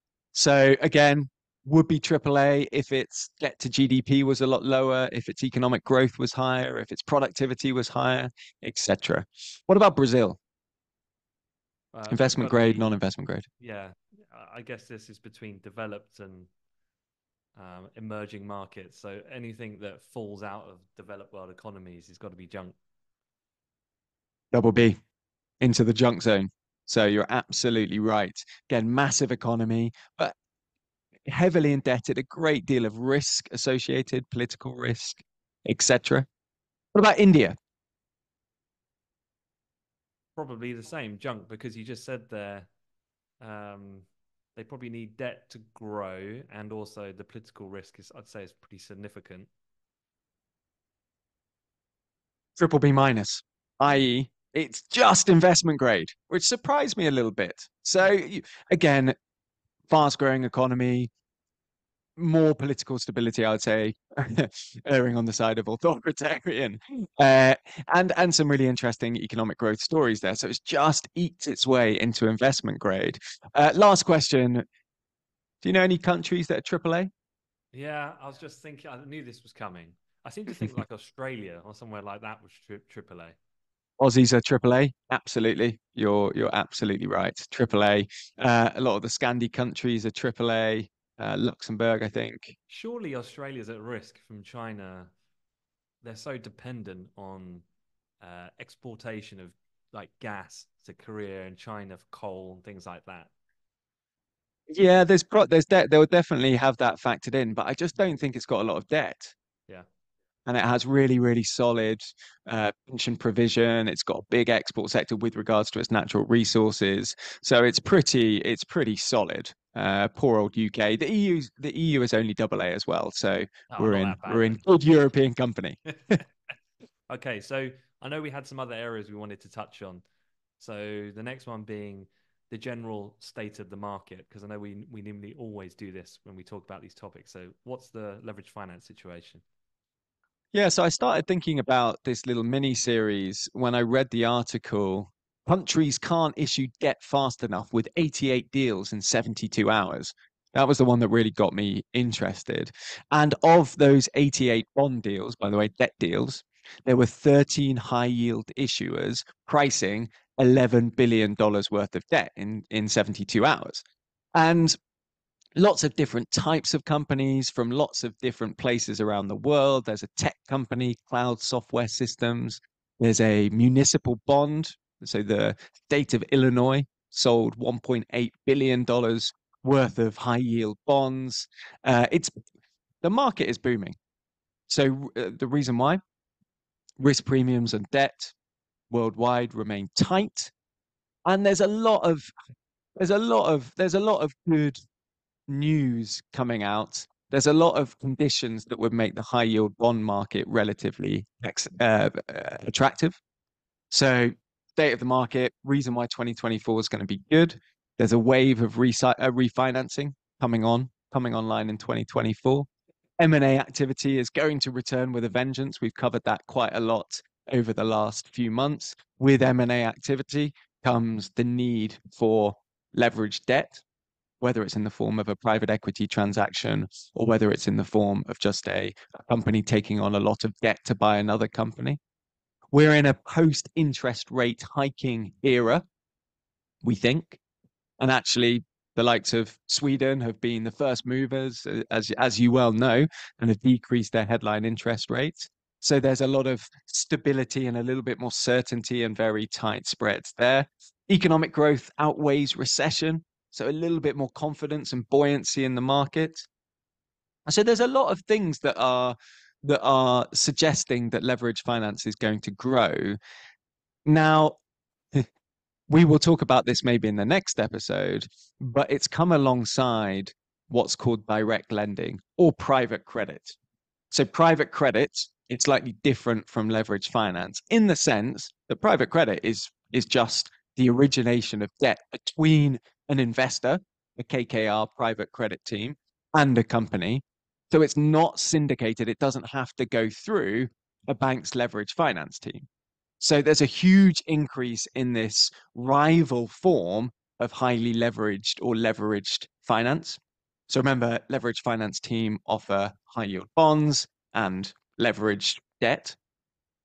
So again, would be AAA if its debt to GDP was a lot lower, if its economic growth was higher, if its productivity was higher, etc. What about Brazil? Uh, investment grade, non-investment grade. Yeah, I guess this is between developed and um, emerging markets. So anything that falls out of developed world economies has got to be junk. Double B into the junk zone. So you're absolutely right. Again, massive economy, but heavily indebted, a great deal of risk associated, political risk, etc. What about India? Probably the same junk because you just said there um, they probably need debt to grow, and also the political risk is, I'd say, is pretty significant. Triple B minus, i.e., it's just investment grade, which surprised me a little bit. So again, fast growing economy, more political stability, I would say, erring on the side of authoritarian, uh, and and some really interesting economic growth stories there. So it's just eats its way into investment grade. Uh, last question: Do you know any countries that are AAA? Yeah, I was just thinking. I knew this was coming. I seem to think like Australia or somewhere like that was tri- AAA. Aussies are AAA. Absolutely, you're you're absolutely right. AAA. Uh, a lot of the Scandi countries are AAA. Uh, Luxembourg, I think. Surely Australia's at risk from China. They're so dependent on uh, exportation of like gas to Korea and China for coal and things like that. Yeah, there's pro- there's debt. They'll definitely have that factored in, but I just don't think it's got a lot of debt. Yeah and it has really, really solid uh, pension provision. It's got a big export sector with regards to its natural resources, so it's pretty, it's pretty solid. Uh, poor old UK. The EU, the EU is only double A as well, so oh, we're in we're in good European company. okay, so I know we had some other areas we wanted to touch on. So the next one being the general state of the market, because I know we we normally always do this when we talk about these topics. So what's the leverage finance situation? Yeah, so I started thinking about this little mini series when I read the article. Countries can't issue debt fast enough with 88 deals in 72 hours. That was the one that really got me interested. And of those 88 bond deals, by the way, debt deals, there were 13 high yield issuers pricing $11 billion worth of debt in, in 72 hours. And lots of different types of companies from lots of different places around the world. There's a tech company, cloud software systems. There's a municipal bond. So the state of Illinois sold $1.8 billion worth of high yield bonds. Uh, it's the market is booming. So uh, the reason why risk premiums and debt worldwide remain tight, and there's a lot of there's a lot of there's a lot of good news coming out, there's a lot of conditions that would make the high yield bond market relatively uh, attractive. So, state of the market, reason why 2024 is going to be good. There's a wave of resi- uh, refinancing coming on, coming online in 2024. M&A activity is going to return with a vengeance. We've covered that quite a lot over the last few months. With M&A activity comes the need for leveraged debt whether it's in the form of a private equity transaction or whether it's in the form of just a, a company taking on a lot of debt to buy another company. We're in a post interest rate hiking era, we think. And actually, the likes of Sweden have been the first movers, uh, as, as you well know, and have decreased their headline interest rates. So there's a lot of stability and a little bit more certainty and very tight spreads there. Economic growth outweighs recession. So a little bit more confidence and buoyancy in the market. So there's a lot of things that are that are suggesting that leverage finance is going to grow. Now, we will talk about this maybe in the next episode, but it's come alongside what's called direct lending or private credit. So private credit, it's slightly different from leverage finance in the sense that private credit is is just the origination of debt between an investor, a KKR private credit team, and a company So it's not syndicated. It doesn't have to go through a bank's leverage finance team. So there's a huge increase in this rival form of highly leveraged or leveraged finance. So remember, leverage finance team offer high yield bonds and leveraged debt.